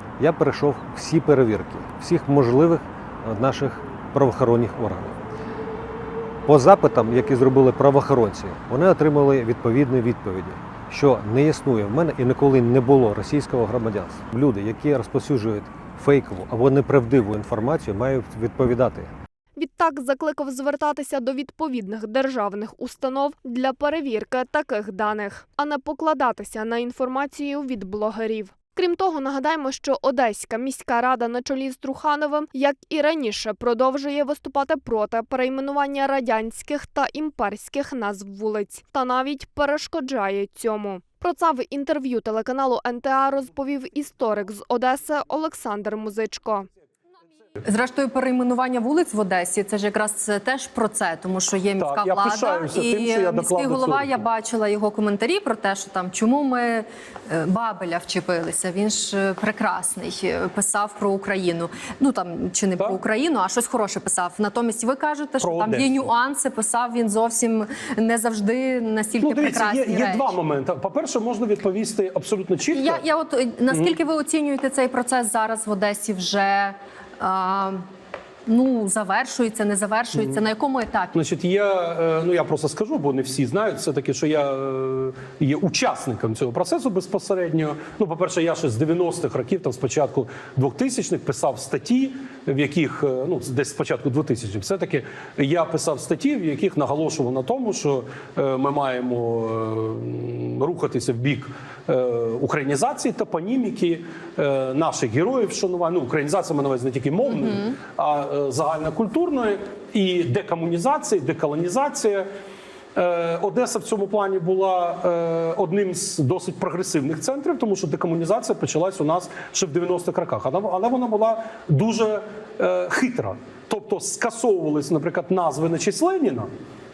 Я перейшов всі перевірки всіх можливих е, наших правоохоронних органів. По запитам, які зробили правоохоронці, вони отримали відповідні відповіді, що не існує в мене і ніколи не було російського громадянства. Люди, які розповсюджують фейкову або неправдиву інформацію, мають відповідати. Відтак закликав звертатися до відповідних державних установ для перевірки таких даних, а не покладатися на інформацію від блогерів. Крім того, нагадаємо, що Одеська міська рада на чолі з Трухановим, як і раніше, продовжує виступати проти перейменування радянських та імперських назв вулиць та навіть перешкоджає цьому. Про це в інтерв'ю телеканалу НТА розповів історик з Одеси Олександр Музичко. Зрештою, перейменування вулиць в Одесі це ж якраз теж про це, тому що є міська я влада і тим, що я міський голова. Я бачила його коментарі про те, що там чому ми е, Бабеля вчепилися. Він ж е, прекрасний, е, писав про Україну. Ну там чи не Так. про Україну, а щось хороше писав. Натомість ви кажете, що Про там є нюанси. Писав він зовсім не завжди настільки Ну, дивіться, прекрасні є, є речі. два моменти. По-перше, можна відповісти абсолютно чітко. Я, я от наскільки ви оцінюєте цей процес зараз в Одесі вже ну завершується, не завершується? На якому етапі? Значить, я е, ну я просто скажу, бо не всі знають все таки, що я е, є учасником цього процесу безпосередньо. Ну, по-перше, я ще з 90-х років, там спочатку 2000-х писав статті, в яких е, ну десь спочатку 2000-х, все таки я писав статті, в яких наголошував на тому, що ми маємо рухатися в бік українізації топоніміки е, наших героїв, шанування. Ну, українізація увазі не тільки мовної, а е, загальнокультурної і декомунізації, деколонізація. Е, Одеса в цьому плані була е, одним з досить прогресивних центрів, тому що декомунізація почалась у нас ще в 90-х роках. Але, вона була дуже е, хитра. Тобто скасовувалися, наприклад, назви на честь Леніна. Е,